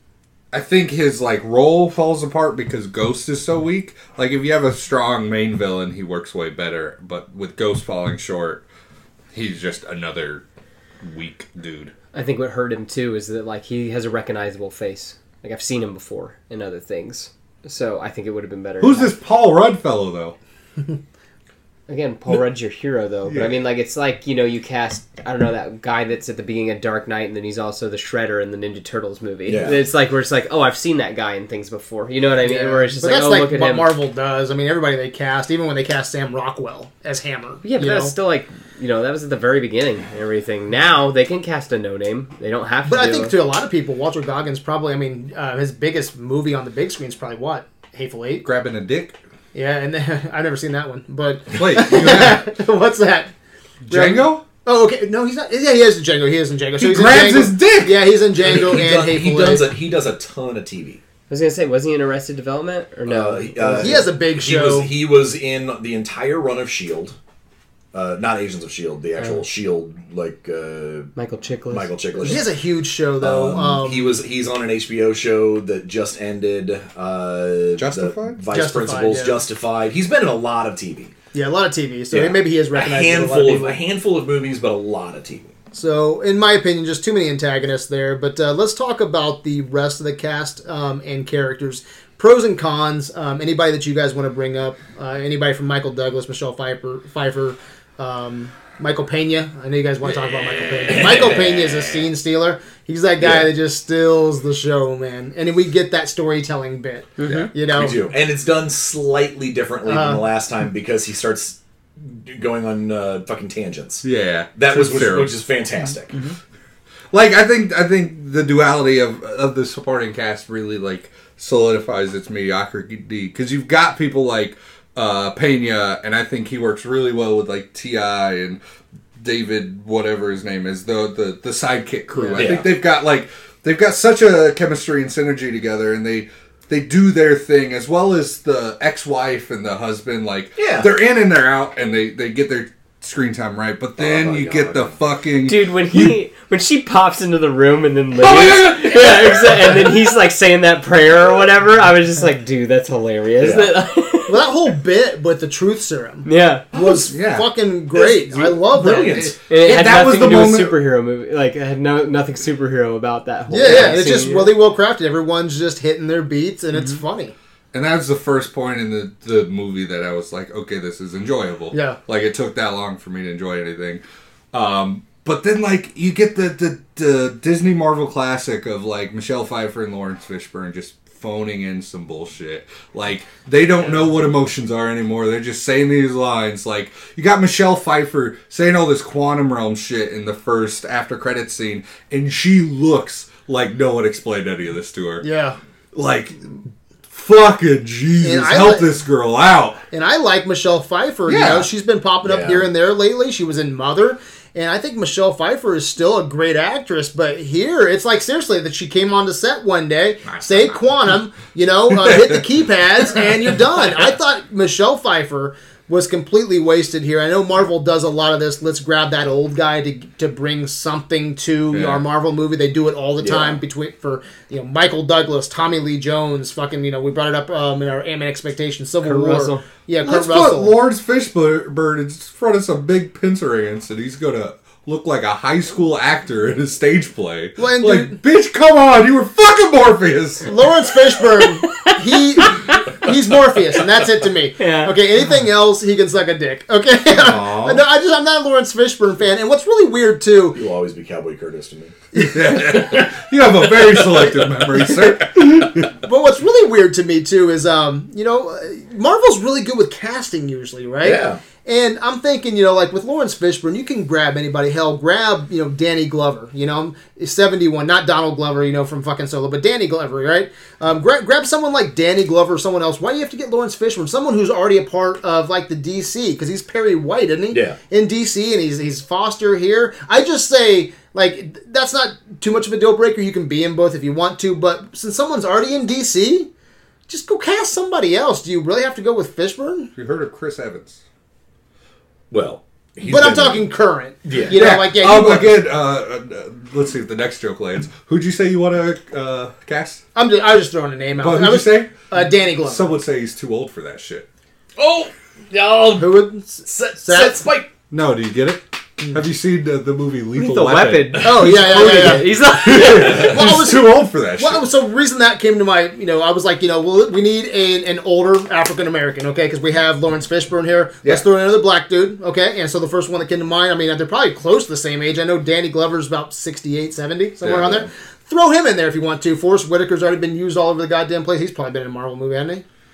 I think his like role falls apart because Ghost is so weak. Like if you have a strong main villain, he works way better. But with Ghost falling short, he's just another weak dude. I think what hurt him too is that like he has a recognizable face. Like I've seen him before in other things. So I think it would have been better. Who's this Paul Rudd fellow though? Again, Paul Rudd's your hero though. But Yeah. I mean like it's like, you know, you cast I don't know, that guy that's at the beginning of Dark Knight and then he's also the Shredder in the Ninja Turtles movie. Yeah. It's like where it's like, Oh, I've seen that guy in things before. You know what I mean? Where it's just but like, that's Oh like look at what him. Marvel does. I mean, everybody they cast, even when they cast Sam Rockwell as Hammer, yeah, but you that's know? still like you know, that was at the very beginning and everything. Now they can cast a no name. They don't have to But I do think a- to a lot of people, Walter Goggins probably. I mean, uh, his biggest movie on the big screen is probably what Hateful Eight. Grabbing a dick. Yeah, and I've never seen that one, but Wait, you have what's that? Django? Oh, okay. No, he's not. Yeah, he is in Django. He is in Django. So He he's in grabs Django. his dick! Yeah, he's in Django he, and does, he Hateful does Eight. a he does a ton of TV. I was gonna say, was he in Arrested Development or no? Uh, uh, He has a big He show. was, he was in the entire run of Shield. E uh, not Agents of Shield, the actual Shield E like uh, Michael Chiklis. Michael Chiklis. Uh, He has a huge show though. Um, Um, he was he's on an HBO show that just ended. Uh, Justified? the Vice Justified, Principals, yeah. Justified. He's been in a lot of TV. yeah, a lot of TV. So Yeah. maybe he is A recognized. with handful a of, lot a people. handful of movies, but a lot of TV. So in my opinion, just too many antagonists there. But uh, let's talk about the rest of the cast um, and characters. Pros and cons. Um, anybody that you guys want to bring up? Uh, anybody from Michael Douglas, Michelle Pfeiffer, Pfeiffer, um, Michael Pena? I know you guys want to talk about Michael Pena. Michael Pena is a scene stealer. He's that guy Yeah. that just steals the show, man. And we get that storytelling bit. You know, We do, and it's done slightly differently Uh-huh. than the last time because he starts d- going on uh, fucking tangents. Yeah, That was which, Sarah. which is fantastic. Mm-hmm. like I think I think the duality of of the supporting cast really like solidifies its mediocrity because you've got people like uh Pena, and I think he works really well with like Ti and David, whatever his name is, the the the sidekick crew. I Yeah. think they've got like they've got such a chemistry and synergy together, and they. They do their thing as well as the ex-wife and the husband. Like, Yeah. they're in and they're out, and they they get their screen time right. But then Oh my you God. get the fucking Dude, when he when she pops into the room and then leaves, my God! yeah, exactly. And then he's like saying that prayer or whatever. I was just like, dude, that's hilarious. Yeah. That- well, that whole bit with the truth serum yeah. was yeah. fucking great. I love Brilliant. that. It, Yeah, had that nothing was to do the with moment- superhero movie. Like, it had no nothing superhero about that whole. Yeah, yeah, it's scene. just really well crafted. Everyone's just hitting their beats, and it's funny. And that was the first point in the, the movie that I was like, okay, this is enjoyable. Yeah. Like it took that long for me to enjoy anything. Um, but then like you get the, the the Disney Marvel classic of like Michelle Pfeiffer and Lawrence Fishburne just phoning in some bullshit. Like they don't know what emotions are anymore. They're just saying these lines. Like you got Michelle Pfeiffer saying all this quantum realm shit in the first after credit scene, and she looks like no one explained any of this to her Yeah, like fucking And Jesus, I help like- this girl out. and I like Michelle Pfeiffer. You Yeah. know, she's been popping up Yeah. here and there lately. She was in Mother, and I think Michelle Pfeiffer is still a great actress. But here, it's like seriously that she came onto set one day, say quantum, you know, uh, hit the keypads, and you're done. I thought Michelle Pfeiffer was completely wasted here. I know Marvel does a lot of this. Let's grab that old guy to to bring something to Yeah. our Marvel movie. They do it all the Yeah. time between for you know Michael Douglas, Tommy Lee Jones, fucking you know we brought it up um, in our Ant Man expectation Civil Kurt War. Russell. Yeah, Kurt Let's put Russell. Lawrence Fishburne in front of some big pincer ants, and he's gonna look like a high school actor in a stage play. Well, and dude- like, bitch, come on, you were fucking Morpheus. Lawrence Fishburne, he he's Morpheus, and that's it to me. Yeah. Okay, anything else, he can suck a dick. Okay, Aw. no, I just I'm not a Lawrence Fishburne fan. And what's really weird too You'll always be Cowboy Curtis to me. You have a very selective memory, sir. But what's really weird to me too is, um, you know, uh, Marvel's really good with casting usually, right? Yeah. And I'm thinking, you know, like with Lawrence Fishburne, you can grab anybody. Hell, grab you know Danny Glover. You know, he's 71, not Donald Glover, you know, from fucking Solo, but Danny Glover, right? Um, grab grab someone like Danny Glover, or someone else. Why do you have to get Lawrence Fishburne? Someone who's already a part of like the DC because he's Perry White, isn't he? Yeah. In DC, and he's he's Foster here. I just say like th- that's not too much of a deal breaker. You can be in both if you want to, but since someone's already in DC, just go cast somebody else. Do you really have to go with Fishburne? You heard of Chris Evans? Well, he's but I'm been- talking current. Yeah. You know, like yeah. um, you- again, uh, uh, let's see if the next joke lands. Who'd you say you want to uh, cast? I'm just I was just throwing a name out. Well, I who'd you was- say? Uh, Danny Glover. Some would say he's too old for that shit. Oh, oh, Who would? set, Set- set spike. No, do you get it? Mm. Have you seen the, the movie Lethal, the weapon. Weapon? Oh yeah, yeah, yeah. yeah. He's not. Well, I I was- was too old for that Well, shit. so the reason that came to my, you know, I was like, you know, well, we need an, an older African American, okay, because we have Lawrence Fishburne here. Yeah. Let's throw in another black dude, okay. And so the first one that came to mind, I mean, they're probably close to the same age. I know Danny Glover's about 68, 70, somewhere Yeah. around there. Throw him in there if you want to. Forrest Whitaker's already been used all over the goddamn place. He's probably been in a Marvel movie, hasn't he?